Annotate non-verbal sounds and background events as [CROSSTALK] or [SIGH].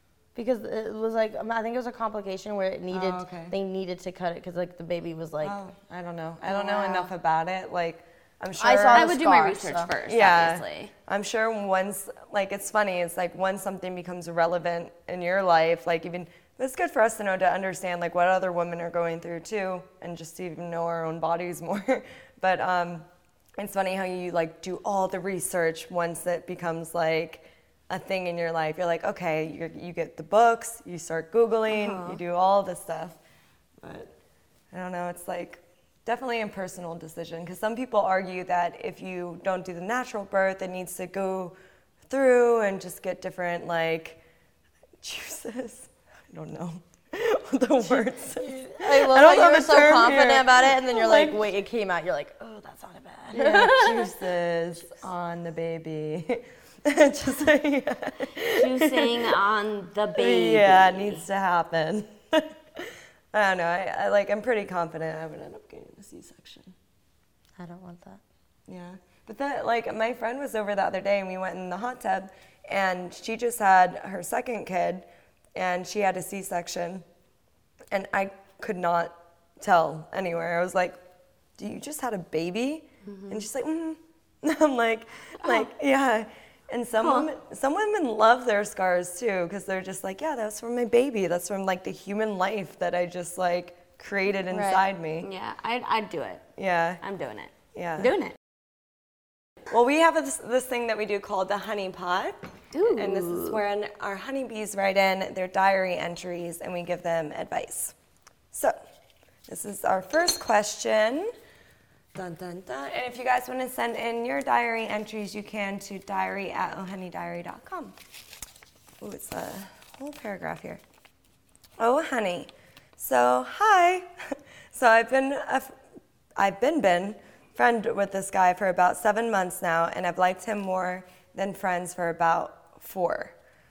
Because it was like um, I think it was a complication where it needed Oh, okay. they needed to cut it because like the baby was like [LAUGHS] Oh, I don't know. I don't know enough about it. Like, I'm sure. I saw I the would do my scar, research so- first, yeah, obviously. I'm sure once, like, it's funny. It's like once something becomes relevant in your life, like even it's good for us to know to understand like what other women are going through too, and just to even know our own bodies [LAUGHS] more. but um, it's funny how you like do all the research once it becomes like a thing in your life. You're like, okay, you're, you get the books, you start googling, Uh-huh. you do all this stuff. But I don't know. It's like definitely a personal decision because some people argue that if you don't do the natural birth, it needs to go through and just get different like [LAUGHS] juices. I don't know [LAUGHS] what the words. I love I don't how know you were the so term confident here. about it and then you're Like- like, wait, it came out. You're like, oh, that sounded bad. juices on the baby. [LAUGHS] just like, [LAUGHS] Juicing on the baby. yeah, it needs to happen. [LAUGHS] I don't know. I, I like. I'm pretty confident I would end up getting a C-section. I don't want that. Yeah. But that, like, my friend was over the other day and we went in the hot tub and she just had her second kid and she had a C section. And I could not tell anywhere. I was like, Do you just had a baby? And she's like, Mm. [LAUGHS] I'm like, like, yeah. And some women, some women love their scars too, because they're just like, yeah, that's from my baby. That's from like the human life that I just like created inside me. Yeah, I'd, I'd do it. Yeah. I'm doing it. Yeah. I'm doing it. Well, we have this, this thing that we do called the honey pot, Ooh. And this is where an- our honeybees write in their diary entries and we give them advice. So, this is our first question. Dun, dun, dun. And if you guys want to send in your diary entries, you can to diary at ohoneydiary.com. Ooh, it's a whole paragraph here. Oh, honey. So, hi. [LAUGHS] So, I've been a f- I've been been friend with this guy for about 7 months now and I've liked him more than friends for about 4.